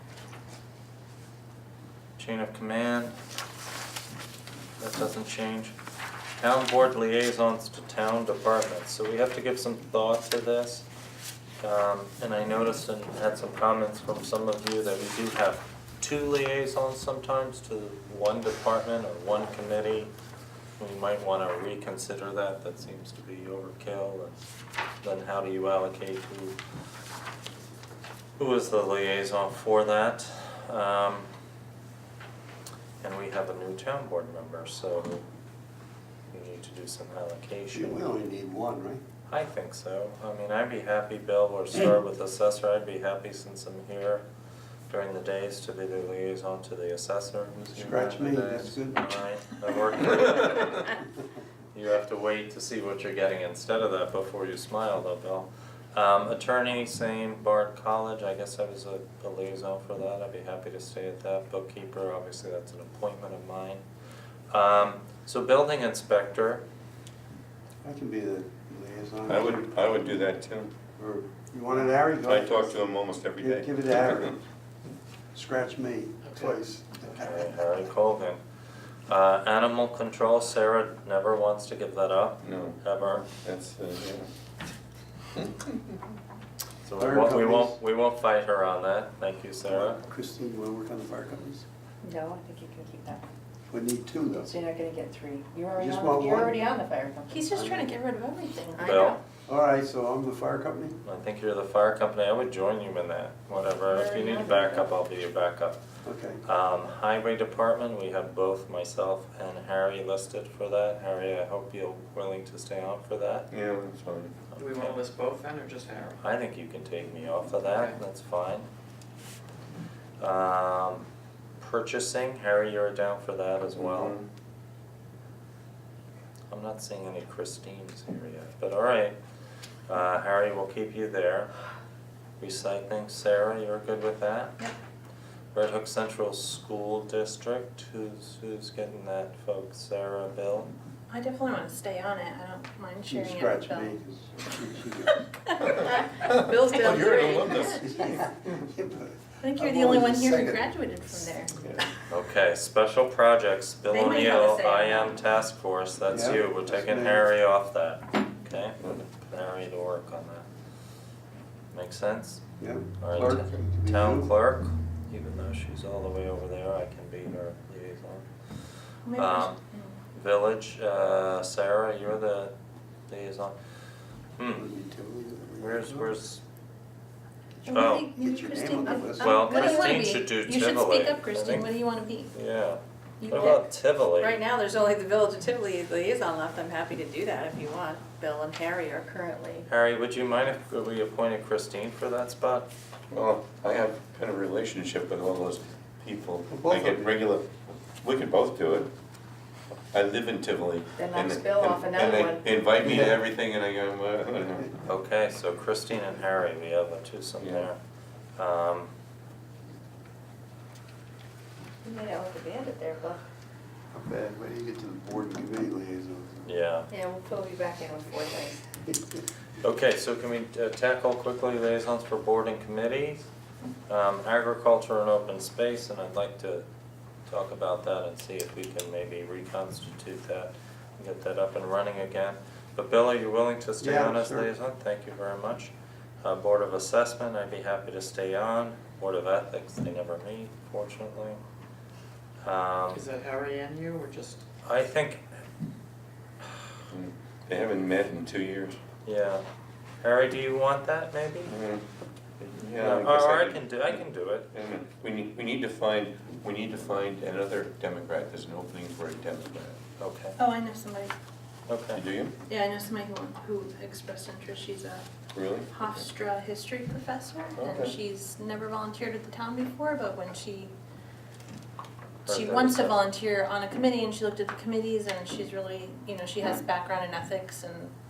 Chain of command. That doesn't change. Town board liaisons to town departments, so we have to give some thought to this. Um, and I noticed and had some comments from some of you that we do have two liaisons sometimes to one department or one committee. We might wanna reconsider that, that seems to be overkill, and then how do you allocate who, who is the liaison for that? Um, and we have a new town board member, so we need to do some Sure, allocation. we only need one, right? I think so. I mean, I'd be happy, Bill, or start with assessor. I'd be happy since I'm here during the days to be the liaison to the assessor. who's here Scratch during the me, that's days. good. All right, that worked. Uh, You have to wait to see what you're getting instead of that before you smile though, Bill. Um, attorney, same, Bard College, I guess I was a a liaison for that. I'd be happy to stay at that. Bookkeeper, obviously that's an appointment of mine. Um, so building inspector, I can be the liaison. I would, I would do that too. Or, you want it, Harry? Go I ahead. talk to him almost every Give- day. give it to Aaron. Scratch me twice. Okay, Harry Colvin. Uh, animal control, Sarah never wants to give that up, No, ever. that's, uh, So Fire we won't, we companies. won't, we won't fight her on that. Thank you, Sarah. Christine, you wanna work on the fire companies? No, I think you can keep that, We need two though. so you're not gonna get three. You're already Just on, want you're one. already on the fire company. He's just trying to get rid of everything. I Bill, All right, so I'm the fire company? I think you're the fire company. I would join you in that, whatever. If you need a backup, I'll be your backup. Okay. Um, highway department, we have both myself and Harry listed for that. Harry, I hope you're willing to stay on for that. yeah, that's fine. Do we want to list both then, or just Harry? I think you can take me off of Okay. that, that's fine. Um, purchasing, Harry, you're down for that as well. Mm-hmm. Mhm. I'm not seeing any Christines here yet, but all right. Uh, Harry, we'll keep you there. Recycling, Sarah, you're good with that? Yep. Red Hook Central School District, who's, who's getting that, folks? Sarah, Bill? I definitely want to stay on it. I don't mind She sharing it with scratched Bill. me. 'cause she- she did. Bill's Oh, down you're an three. alumnus. Yeah, but I think you're I'm the only always one here who second. graduated from there. Yeah. Okay, special projects, Bill They might have a O'Neill, say. I am task force, that's Yeah, you, we're that's taking me. Harry off that, okay? Put Harry to work on that. Make sense? Yeah. All right, Clerk, t- you can be Town you. clerk, even though she's all the way over there, I can be her liaison. Maybe I Um, Village, uh, Sarah, you're the liaison. Hmm, Would be two. where's, where's, should- oh. Maybe- maybe Get your name Christine- on the um, list. um, Well, what do you wanna Christine be? should do You should Tivoli, speak I up, Christine. think. What do you want to be? yeah, You what about pick. Tivoli? Right now, there's only the village of Tivoli liaison left, I'm happy to do that if you want. Bill and Harry are currently. Harry, would you mind if we appointed Christine for that spot? Well, I have kind of a relationship with all those people. Well, both I get of you. regular, we can both do it. I live in Tivoli. Then and- let's bill off and- another And one. they invite me to Yeah. everything and I go, well, I don't know. Okay, so Christine and Harry, we have a twosome Yeah. there. Um, You made out with a bandit there, Bill. Not bad, wait till you get to the board and committee liaison. yeah. Yeah, we'll pull you back in with four things. Okay, so can we uh, tackle quickly liaisons for board and committees? Um, agriculture and open space, and I'd like to talk about that and see if we can maybe reconstitute that and get that up and running again. But Bill, are you willing to stay Yeah, on as sure. liaison? Thank you very much. Uh, board of assessment, I'd be happy to stay on. Board of ethics, they never meet, fortunately. Um, Is that Harry and you, or just? I think, They haven't met in two years. yeah. Harry, do you want that maybe? Mm. Yeah, I Or guess or I I could- can do, I can do it. Wait a minute. We need, we need to find, we need to find another Democrat, there's an opening for a Democrat. Okay, Oh, I know somebody. okay. Do you? Yeah, I know somebody who, who expressed interest. She's a Really? Hofstra history professor, and Okay. she's never volunteered at the town before, but when she Heard she that wants to before. volunteer on a committee, and she looked at the committees, and she's really, you know, she has background in ethics, and